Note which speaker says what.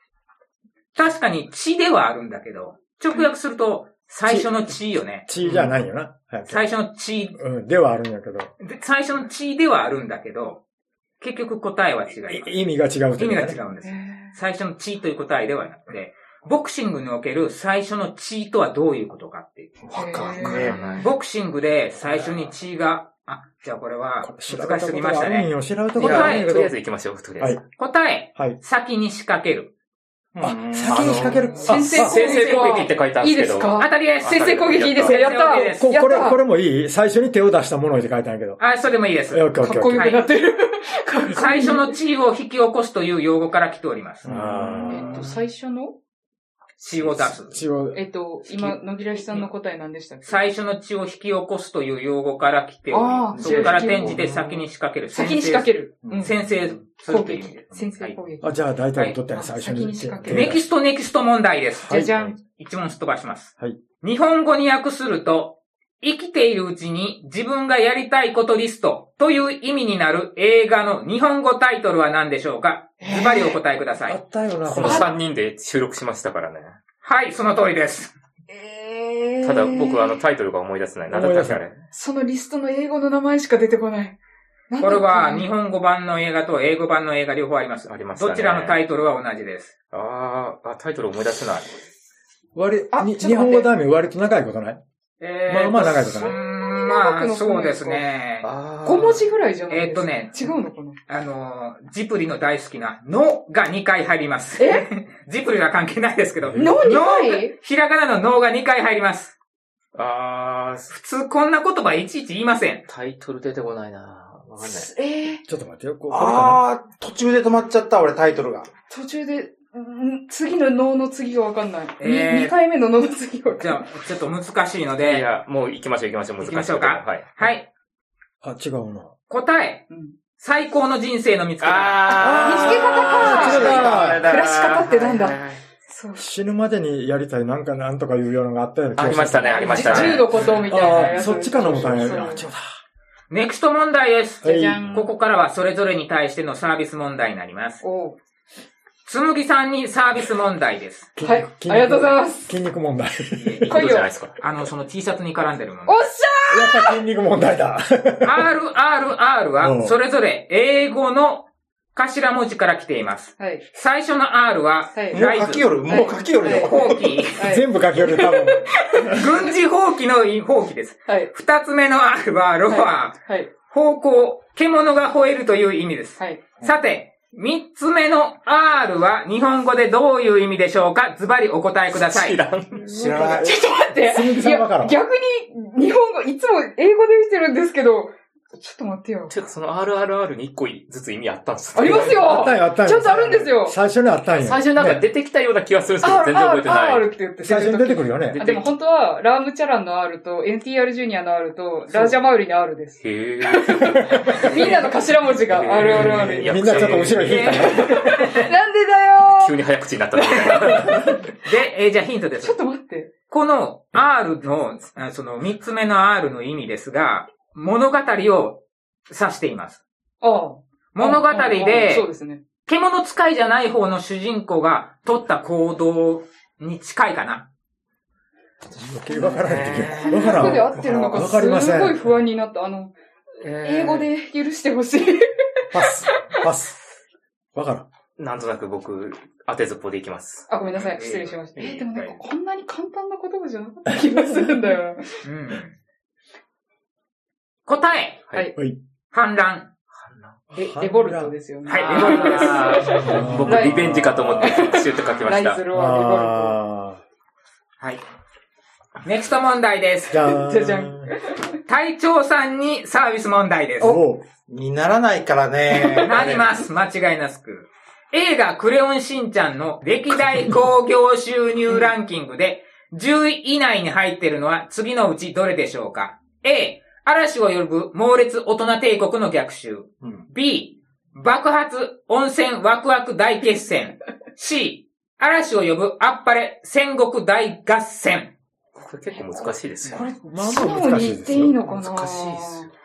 Speaker 1: 確かに血ではあるんだけど、直訳すると最初の血よね。
Speaker 2: 血じゃないよな。はい
Speaker 1: 最初の血、
Speaker 2: うん、ではあるんやけど。
Speaker 1: で最初の血ではあるんだけど、結局答えは違います。
Speaker 2: い意味が違うと
Speaker 1: 意
Speaker 2: い
Speaker 1: 味が
Speaker 2: うね
Speaker 1: 違うんです
Speaker 3: え。ー
Speaker 1: 最初の地という答えではなくて、ボクシングにおける最初の地とはどういうことかっていう。
Speaker 4: わかんね
Speaker 3: えー
Speaker 5: ない。
Speaker 1: ボクシングで最初に地が、あ、じゃあこれは
Speaker 2: これ調べ
Speaker 1: 難
Speaker 2: た
Speaker 1: し
Speaker 2: こ
Speaker 1: すぎ
Speaker 2: と
Speaker 1: まし
Speaker 2: があ
Speaker 1: た
Speaker 2: るん
Speaker 1: ね。
Speaker 2: よ。調べたことがあ
Speaker 5: は
Speaker 2: るん
Speaker 5: い、
Speaker 2: やけ
Speaker 5: とりあえ
Speaker 2: ど。
Speaker 5: ず行きましょう。とりあえず。
Speaker 1: 答え、
Speaker 2: はい。
Speaker 1: 先に仕掛ける。
Speaker 2: あ
Speaker 4: う、ん
Speaker 2: 先に仕掛ける。あ
Speaker 3: 先制
Speaker 2: あ
Speaker 3: 攻撃
Speaker 5: 先制攻撃って書いたんですけど。
Speaker 3: いいですか
Speaker 1: 当たりです。
Speaker 3: 先制攻撃いいですよ。やった
Speaker 1: 先制 OK です
Speaker 2: こ
Speaker 3: やった
Speaker 2: これ、これもいい最初に手を出したものって書いてあるんやけど。
Speaker 1: あ、それでもいいです
Speaker 2: え。オッケーオ
Speaker 3: か
Speaker 2: ッケー
Speaker 3: っ
Speaker 2: オ
Speaker 3: こ
Speaker 2: ッケ
Speaker 3: よ
Speaker 2: ー。
Speaker 3: くなってる。かっこいい
Speaker 1: 最初の地を引き起こすという用語から来ております
Speaker 4: う。ん
Speaker 2: あ
Speaker 3: えっと、最初の
Speaker 1: 血を出す。
Speaker 2: 一応、
Speaker 3: えっと、今、野木らしさんの答え何でしたっけ
Speaker 1: 最初の血を引き起こすという用語から来ており
Speaker 3: あ
Speaker 1: ま
Speaker 3: ー
Speaker 1: す。そこから転じて先に仕掛ける。
Speaker 3: 先に仕掛け
Speaker 1: る。
Speaker 3: る。
Speaker 4: うん
Speaker 3: うん
Speaker 1: 先制す
Speaker 3: 攻
Speaker 1: るという意味
Speaker 3: 撃
Speaker 1: で。。
Speaker 3: 先制攻撃。
Speaker 2: あ、じゃあ大体取ったよ
Speaker 3: はい
Speaker 2: 最初
Speaker 3: 先
Speaker 2: に
Speaker 3: に仕掛け
Speaker 2: 手を
Speaker 3: る
Speaker 1: ネ
Speaker 2: 出
Speaker 1: キ
Speaker 2: し
Speaker 1: ストネキスト問題です。
Speaker 3: じゃじゃん。
Speaker 1: 一問すっ飛ばします。
Speaker 2: はい
Speaker 1: 日本語に訳すると、生きているうちに自分がやりたいことリストという意味になる映画の日本語タイトルは何でしょうかズバリお答えくださ
Speaker 2: た。あ
Speaker 1: い。
Speaker 2: ったよな、
Speaker 5: この3人で収録しましたからね。
Speaker 1: はい、その通りです。
Speaker 3: えー
Speaker 5: ただ僕あの、タイトルが思い出せない。何だったっけあれ。
Speaker 3: そのリストの英語の名前しか出てこない。なんだ
Speaker 1: これ
Speaker 3: っけな
Speaker 1: は日本語版の映画と英語版の映画両方あります。
Speaker 5: ありましたね
Speaker 1: どちらのタイトルは同じです。
Speaker 5: あーあ、タイトル思い出せない。
Speaker 2: 割り
Speaker 3: あ
Speaker 2: に
Speaker 3: ちょっと待って
Speaker 2: 日本語ダメ割と長いことない
Speaker 1: え
Speaker 2: まあまあ長いことね
Speaker 1: うーんまあ、そうですね。
Speaker 5: あ
Speaker 3: 5文字ぐらいじゃない
Speaker 1: え
Speaker 3: で
Speaker 1: っ
Speaker 3: す
Speaker 1: と
Speaker 3: か。
Speaker 1: ね、
Speaker 3: 違うのかな
Speaker 1: あの、ジプリの大好きな、のが2回入ります。
Speaker 3: え
Speaker 1: ジプリは関係ないですけど。
Speaker 3: の2回
Speaker 1: のひらがなののが2回入ります。
Speaker 5: あー
Speaker 1: 普通こんな言葉いちいち言いません。
Speaker 5: タイトル出てこないなわかんない。
Speaker 3: えー、
Speaker 2: ちょっと待ってよ。こうこれか
Speaker 4: あー、途中で止まっちゃった、俺タイトルが。
Speaker 3: 途中で、ん次の脳の次がわかんない。
Speaker 1: え
Speaker 3: に二
Speaker 1: ー
Speaker 3: 2回目の脳の次がわ
Speaker 1: じ
Speaker 3: かん
Speaker 1: ゃ
Speaker 3: ない。
Speaker 1: あ、ちょっと難しいの
Speaker 5: い
Speaker 1: で、
Speaker 5: や、もう行きましょう行きましょう。難しい
Speaker 1: 行きましょうか
Speaker 5: はい。
Speaker 1: はい。
Speaker 2: なあ、違うな。
Speaker 1: 答え、
Speaker 3: うん
Speaker 1: 最高の人生の見つけ方。
Speaker 3: ー見
Speaker 5: あ
Speaker 3: つけ方か
Speaker 2: そっちだな
Speaker 3: 暮らし方ってなんだそう。
Speaker 2: 死ぬまでにやりたいなんかなんとかいうようなのがあったような気
Speaker 5: あ
Speaker 2: が
Speaker 5: りましたね、ありました
Speaker 3: 10
Speaker 5: ね。
Speaker 3: のことみたいな
Speaker 2: あ
Speaker 3: や
Speaker 2: あ、
Speaker 3: つ。
Speaker 2: そっちかな思ったね。あ、違
Speaker 3: そう
Speaker 2: だ。
Speaker 1: ネクスト問題です。
Speaker 2: はい
Speaker 3: じゃじゃん
Speaker 1: ここからはそれぞれに対してのサービス問題になります。
Speaker 3: おう
Speaker 1: つむぎさんにサービス問題です。
Speaker 2: 筋
Speaker 3: はい。ありがとうございます。
Speaker 2: 筋肉問題。
Speaker 5: いいことじゃないですか。
Speaker 1: あの、その T シャツに絡んでるもの
Speaker 3: お。っし
Speaker 2: やっぱ筋肉問題だ。
Speaker 1: RRR
Speaker 2: う
Speaker 1: は、
Speaker 2: ん
Speaker 1: それぞれ英語の頭文字から来ています。
Speaker 3: ゃーはい。
Speaker 1: 最初の R は、
Speaker 3: はい
Speaker 4: も
Speaker 1: ライ
Speaker 4: う書きよ
Speaker 1: ズ、
Speaker 4: る、もう書きよる
Speaker 3: はい
Speaker 4: よ。
Speaker 1: 放棄、
Speaker 3: はい。
Speaker 2: 全部書き寄る多分。
Speaker 1: 軍事放棄の放棄です。
Speaker 3: はい。
Speaker 1: 二つ目の R は、ロア、
Speaker 3: はい。
Speaker 1: 方向、獣が吠えるという意味です。
Speaker 3: はい。
Speaker 1: さて、三つ目の R は、日本語でどういう意味でしょうかズバリお答えください。
Speaker 5: 知らん。
Speaker 4: 知らない。
Speaker 3: ちょっと待って。
Speaker 2: 鈴木さんわからん
Speaker 3: いや逆に、日本語、いつも英語で見てるんですけど、ちょっと待ってよ。
Speaker 5: てか、その RRR に一個ずつ意味あったんです
Speaker 3: ありますよ
Speaker 2: あったんよ、あったんよ。
Speaker 3: ちゃんとあるんですよ
Speaker 2: 最初にあったんよ。
Speaker 5: 最初になんか
Speaker 2: ね
Speaker 5: 出てきたような気がするんです
Speaker 3: R、
Speaker 5: けど、全然覚えて
Speaker 3: R、
Speaker 5: な
Speaker 3: R
Speaker 5: い。
Speaker 3: って言って
Speaker 2: 最初に出てくる
Speaker 3: よ。
Speaker 2: よね。
Speaker 3: あでも本当は、ラームチャランの R と、NTR ジュニアの R と、ラージャマウリの R です。
Speaker 5: へ
Speaker 3: みんなの頭文字が RRR
Speaker 5: い
Speaker 3: に。
Speaker 5: や
Speaker 2: みんなちょっと後ろ引いたね。
Speaker 3: なんで
Speaker 5: ー
Speaker 3: だ
Speaker 5: 急
Speaker 3: よ
Speaker 5: に早口になったみたいな。
Speaker 1: で、えーじゃあヒントで
Speaker 3: ーちょ
Speaker 1: す
Speaker 3: っ。と待って。
Speaker 1: この R の、あその三つ目の R の意味ですが、物語を指しています。
Speaker 3: ああ。
Speaker 1: 物語
Speaker 3: うんうんそう
Speaker 1: で、
Speaker 3: ですね。
Speaker 1: 獣使いじゃない方の主人公が取った行動に近いかな。
Speaker 2: 余計わからないけど。わからん。
Speaker 3: ここで合ってるのか、
Speaker 2: わ
Speaker 3: す
Speaker 2: かりませ
Speaker 3: ごい
Speaker 2: ん。
Speaker 3: 不安になった。あの、英語で許してほしい。
Speaker 2: パス。パス。わからん。
Speaker 5: なんとなく僕、当てずっぽでいきます。
Speaker 3: あ、ごめんなさい。失礼しました。
Speaker 1: え
Speaker 3: え
Speaker 1: ー
Speaker 3: でもなんかこんなに簡単な言葉じゃなかった気がするん だよな。
Speaker 1: うん。答え、
Speaker 3: はい。
Speaker 2: はい。
Speaker 1: 反乱。
Speaker 3: え、レボルトですよね。
Speaker 1: はい
Speaker 3: あー
Speaker 1: レボルトです
Speaker 5: あー僕、リベンジかと思って、シュッと書きま
Speaker 3: ラ
Speaker 5: し
Speaker 3: イ
Speaker 5: た
Speaker 3: ズ。ルは
Speaker 2: あ
Speaker 1: はい。ネクスト問題で
Speaker 2: ー。
Speaker 1: す
Speaker 2: じ。ゃーん。
Speaker 3: じゃじゃ
Speaker 1: 隊長さんにサービス問題です。
Speaker 2: おう
Speaker 4: にならないからね。
Speaker 1: なります。間違いなく。映画クレヨンしんちゃんの歴代興行収入ランキングで10位以内に入っているのは次のうちどれでしょうか ?A、嵐を呼ぶ猛烈大人帝国の逆襲。
Speaker 4: うん
Speaker 1: B、爆発温泉ワクワク大決戦。レイ C、嵐を呼ぶあっぱれ戦国大合戦。
Speaker 5: これ結構難しいですよ。
Speaker 3: レボルト。
Speaker 2: まあ
Speaker 3: 素
Speaker 2: まあ
Speaker 3: 直
Speaker 2: 難
Speaker 3: に
Speaker 2: しい
Speaker 3: 言っ
Speaker 2: で
Speaker 3: て
Speaker 2: す
Speaker 3: いいの
Speaker 2: よ。
Speaker 3: かな
Speaker 5: 難しいですよ